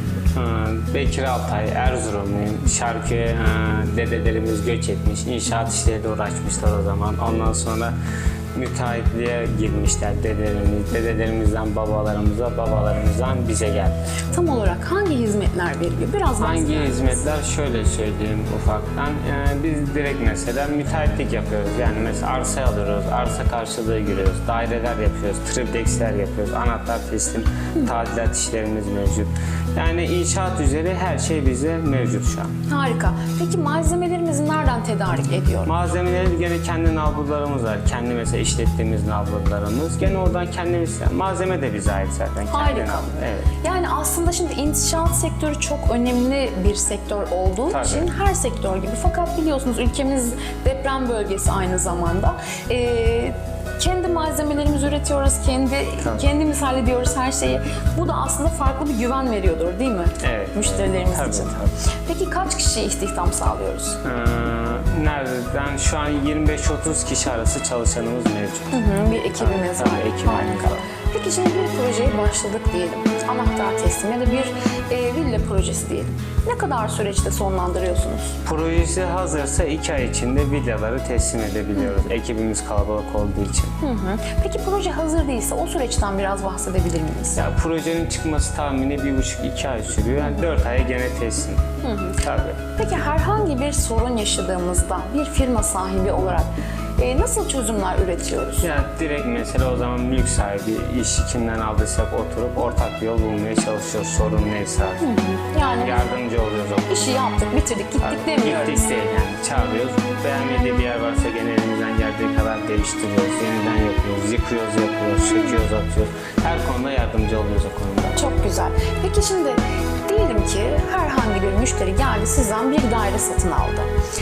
Ee, Bekir Altay, Erzurumluyum. Şarkıya e, dedelerimiz göç etmiş. İnşaat işleriyle uğraşmışlar o zaman. Ondan sonra müteahhitliğe girmişler dedelerimiz. Dedelerimizden babalarımıza, babalarımızdan bize geldi. Tam olarak hangi hizmetler veriliyor? Biraz Hangi hizmetler şöyle söyleyeyim ufaktan. Ee, biz direkt mesela müteahhitlik yapıyoruz. Yani mesela arsa alıyoruz, arsa karşılığı giriyoruz, daireler yapıyoruz, tripleksler yapıyoruz, anahtar teslim, tadilat işlerimiz mevcut. Yani inşaat üzeri her şey bize mevcut şu an. Harika. Peki malzemelerimizi nereden tedarik ediyor? Malzemeleri gene kendi nalburlarımız var. Kendi mesela işlettiğimiz nalburlarımız. Gene oradan kendimiz, malzeme de bize ait zaten. Harika. Evet. Yani aslında şimdi inşaat sektörü çok önemli bir sektör olduğu Tabii. için her sektör gibi. Fakat biliyorsunuz ülkemiz deprem bölgesi aynı zamanda. Ee, kendi malzemelerimizi üretiyoruz, kendi Tabii. kendimiz hallediyoruz her şeyi. Bu da aslında farklı bir güven veriyordur değil mi? Evet. Müşterilerimiz Tabii, için. tabii. Peki kaç kişiye istihdam sağlıyoruz? Ee, nereden? Şu an 25-30 kişi arası çalışanımız mevcut. Hı hı, bir ekibimiz Tabii, var. ekibimiz Harika. var. Peki şimdi bir projeye başladık diyelim. Anahtar teslim ya da bir e, villa projesi diyelim. Ne kadar süreçte sonlandırıyorsunuz? Projesi hazırsa 2 ay içinde villaları teslim edebiliyoruz. Ekibimiz kalabalık olduğu için. Hı hı. Peki proje hazır değilse o süreçten biraz bahsedebilir miyiz? Ya projenin çıkması tahmini 1,5-2 ay sürüyor. Yani 4 aya gene teslim. Tabii. Peki herhangi bir sorun yaşadığımızda bir firma sahibi olarak e, nasıl çözümler üretiyoruz? Ya direkt mesela o zaman mülk sahibi işi kimden aldıysak oturup ortak bir yol bulmaya çalışıyoruz sorun neyse artık. Yani Yardımcı oluyoruz o işi yaptık, bitirdik, gittik demiyoruz. Gittik değil yani çağırıyoruz. Beğenmediği bir yer varsa gene elimizden geldiği kadar değiştiriyoruz. Yeniden yapıyoruz, yıkıyoruz, yapıyoruz, söküyoruz, atıyoruz. Her konuda yardımcı oluyoruz o konuda. Çok güzel. Peki şimdi diyelim ki herhangi bir müşteri geldi sizden bir daire satın aldı.